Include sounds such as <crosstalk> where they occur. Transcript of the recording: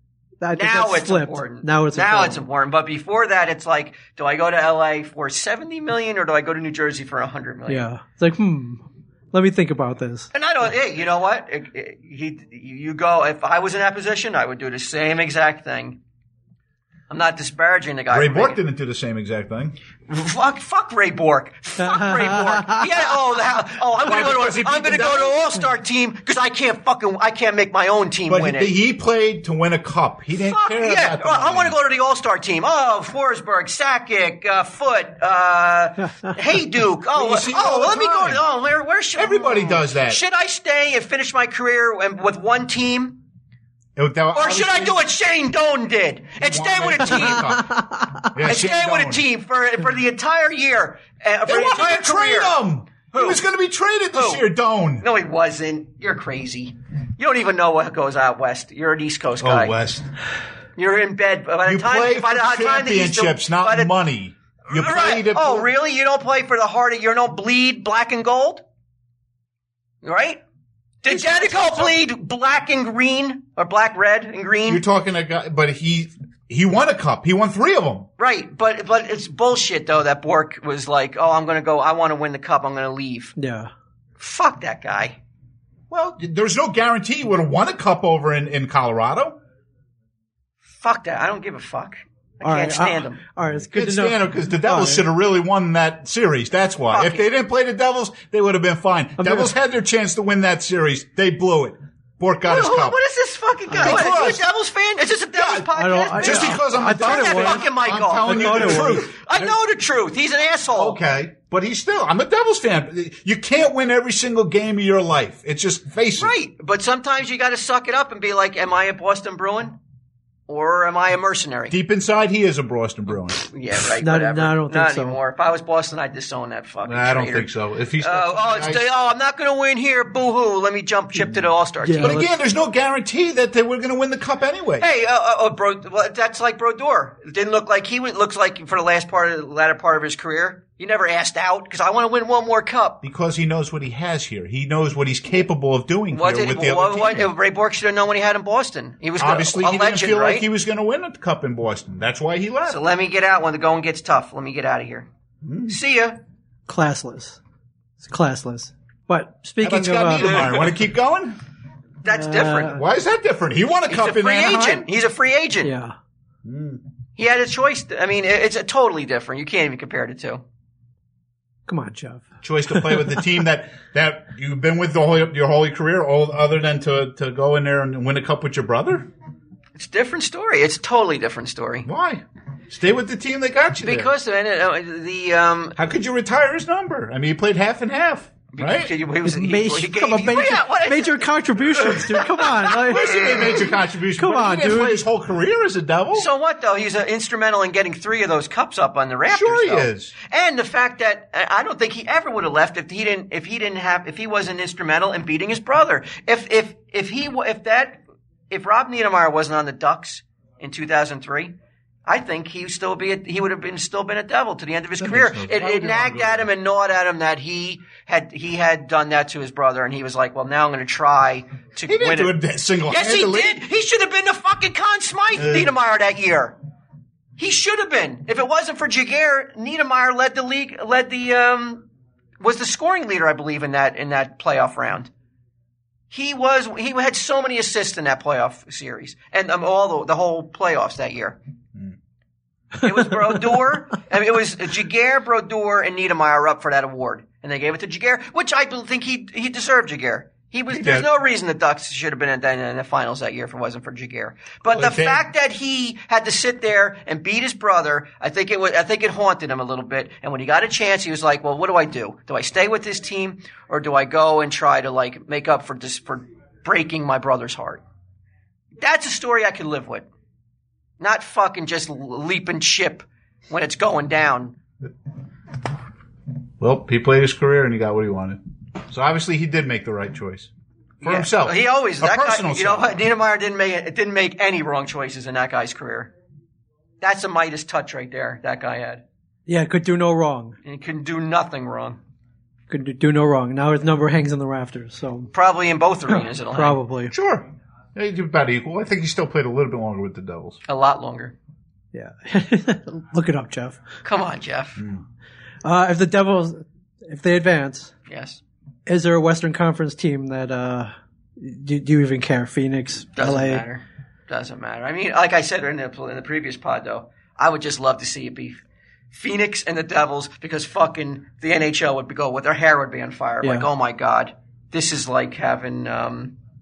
I think now that's it's flipped. important. Now it's now important. it's important. But before that, it's like, do I go to LA for seventy million or do I go to New Jersey for a hundred million? yeah. It's like hmm. Let me think about this. And I don't. Hey, you know what? It, it, he, you go. If I was in that position, I would do the same exact thing. I'm not disparaging the guy. Ray for Bork making- didn't do the same exact thing. <laughs> Fuck, fuck <laughs> Ray Bork. Fuck Ray Bork. Yeah. Oh, the, oh I'm Why, gonna go because he to. beat I'm gonna the go to Dodgers? All Star team because I can't fucking. I can't make my own team But win he, it. he played to win a cup. He didn't Fuck care yeah! about the I want money. to go to the All Star team. Oh, Forsberg, Sakic, uh, Foot, <laughs> uh, Hey Duke. Oh, you see it all oh, the let me go time. to. Oh, where, where should Everybody does that. Should I stay and finish my career and- with one team? It- that- Or should I do what Shane Doan did and stay with <laughs> a team? <laughs> and Shane stay with Doan. a team for for the entire year, uh, for They the wanted entire to trade career. him! He was going to be traded this Who? year, Doan. No, he wasn't. You're crazy. You don't even know what goes out west. You're an East Coast guy. Oh, West. You're in bed by the You time play by for the time the East- championships, by not the- money. You play Right. to Oh, really? You don't play for the heart of you don't bleed black and gold? Right? Did Jericho bleed black and green or black, red, and green? You're talking a guy, but he he won a cup. He won three of them. right, but but it's bullshit though that Bork was like, "Oh, I'm gonna go. I want to win the cup. I'm gonna leave." Yeah. Fuck that guy. Well, there's no guarantee he would have won a cup over in, in Colorado. Fuck that. I don't give a fuck. I All can't right, stand I- him. All right, it's good Good to know. stand because the Devils should have really won that series. That's why. If they didn't play the Devils, they would have been fine. Devils had their chance to win that series. They blew it. Bork got Who- his who- cup. what is this fucking guy? What, are you a Because- Devils fan? Is this a Devils podcast? I don't- I- Just bitch? because I'm I a thought Devils it Turn was. that fucking mic I'm off. telling you I the thought it was. truth. I know the truth. He's an asshole. Okay, but he's still. I'm a Devils fan. You can't win every single game of your life. It's just face it. Right, but sometimes you got to suck it up and be like, "Am I a Boston Bruin, or am I a mercenary?" Deep inside, he is a Boston Bruin. Yeah, <laughs> right. Not- whatever. no, I don't think Not so. anymore. If I was Boston, I'd disown that fucking. I don't traitor. think so. If he's Oh, oh, it's the, oh, I'm not going to win here. Boo hoo. Let me jump chip to the All Star Yeah, team. but again, there's no guarantee that they were going to win the cup anyway. Hey, uh, uh, oh, bro, well, that's like Brodeur. It didn't look like he went, looks like for the last part of the latter part of his career. He never asked out because I want to win one more cup. Because he knows what he has here. He knows what he's capable of doing What here did with the what, other what- team. Ray Bork should have known what he had in Boston. He was Obviously, a, a he legend, didn't feel right? like he was going to win a cup in Boston. That's why he left. So let me get out when the going gets tough. Let me get out of here. Hmm. See ya. Classless. It's classless. But How speaking about of. Scott Uh, Niedermeyer? Want to keep going? That's different. Why is that different? He won a He's cup a free in Anaheim. agent. He's a free agent. yeah. He had a choice. I mean, it- it's a totally different. You can't even compare the two. Come <laughs> on, Jeff. Choice to play with the team that, that you've been with the whole, your whole career, all, other than to, to go in there and win a cup with your brother? It's a different story. It's a totally different story. Why? Stay with the team that got you there. Because man, uh, the um, How could you retire his number? I mean, he played half and half, right? <laughs> he was he, Major, he, come on, <laughs> he- major, <laughs> yeah, what is- major contributions, dude. Come on. Like, Of course he made major contribution. Come but on, he didn't dude. play his whole career as a devil. So what though? He's uh, instrumental in getting three of those cups up on the Raptors. Sure he though. is. And the fact that uh, I I don't think he ever would have left if he didn't if he didn't have if he wasn't instrumental in beating his brother. If if if he wa- if that if Rob Niedermeyer wasn't on the Ducks in 2003. I think he still be a, he would have been still been a devil to the end of his career. sense. It, Why would it you nagged wanna go at him and gnawed at him that he had he had done that to his brother, and he was like, "Well, now I'm going to try to he win didn't do it." it single Yes, he handedly. did. He should have been the fucking Conn Smythe Niedermeyer that year. He should have been. If it wasn't for Jaguar, Niedermeyer led the league, led the um, was the scoring leader, I believe, in that in that playoff round. He was. He had so many assists in that playoff series and um, all the, the whole playoffs that year. It was Brodeur. I mean, it was Jaguar, Brodeur, and Niedermeyer up for that award, and they gave it to Jaguar, which I don't think he he deserved. Jaguar. He was. there's did. no reason the Ducks should have been in the, in the finals that year if it wasn't for Jaguar. But the they- fact that he had to sit there and beat his brother, I think it was. I think it haunted him a little bit. And when he got a chance, he was like, "Well, what do I do? Do I stay with this team, or do I go and try to like make up for dis- for breaking my brother's heart?" That's a story I could live with not fucking just l- leaping ship when it's going down. Well, he played his career and he got what he wanted. So obviously, he did make the right choice for Yeah. himself. He always a that personal guy. You know self. what? Niedermeyer didn't make it. Didn't make any wrong choices in that guy's career. That's a Midas touch right there. That guy had. yeah, could do no wrong. And he can do nothing wrong. Could do- do no wrong. Now his number hangs in the rafters, so Probably in both arenas. It'll Probably. probably. Sure. Yeah, he did about equal. I think he still played a little bit longer with the Devils. a lot longer. Yeah. <laughs> Look it up, Jeff. Come on, Jeff. Uh, if the Devils, if they advance, Yes. is there a Western Conference team that uh, do, do you even care? Phoenix, Doesn't LA. matter. Doesn't matter. I mean, like I said in the, in the previous pod, though, I would just love to see it be Phoenix and the Devils because fucking the NHL would be go. Their hair would be on fire. Like, Yeah. oh my god, this is like having um,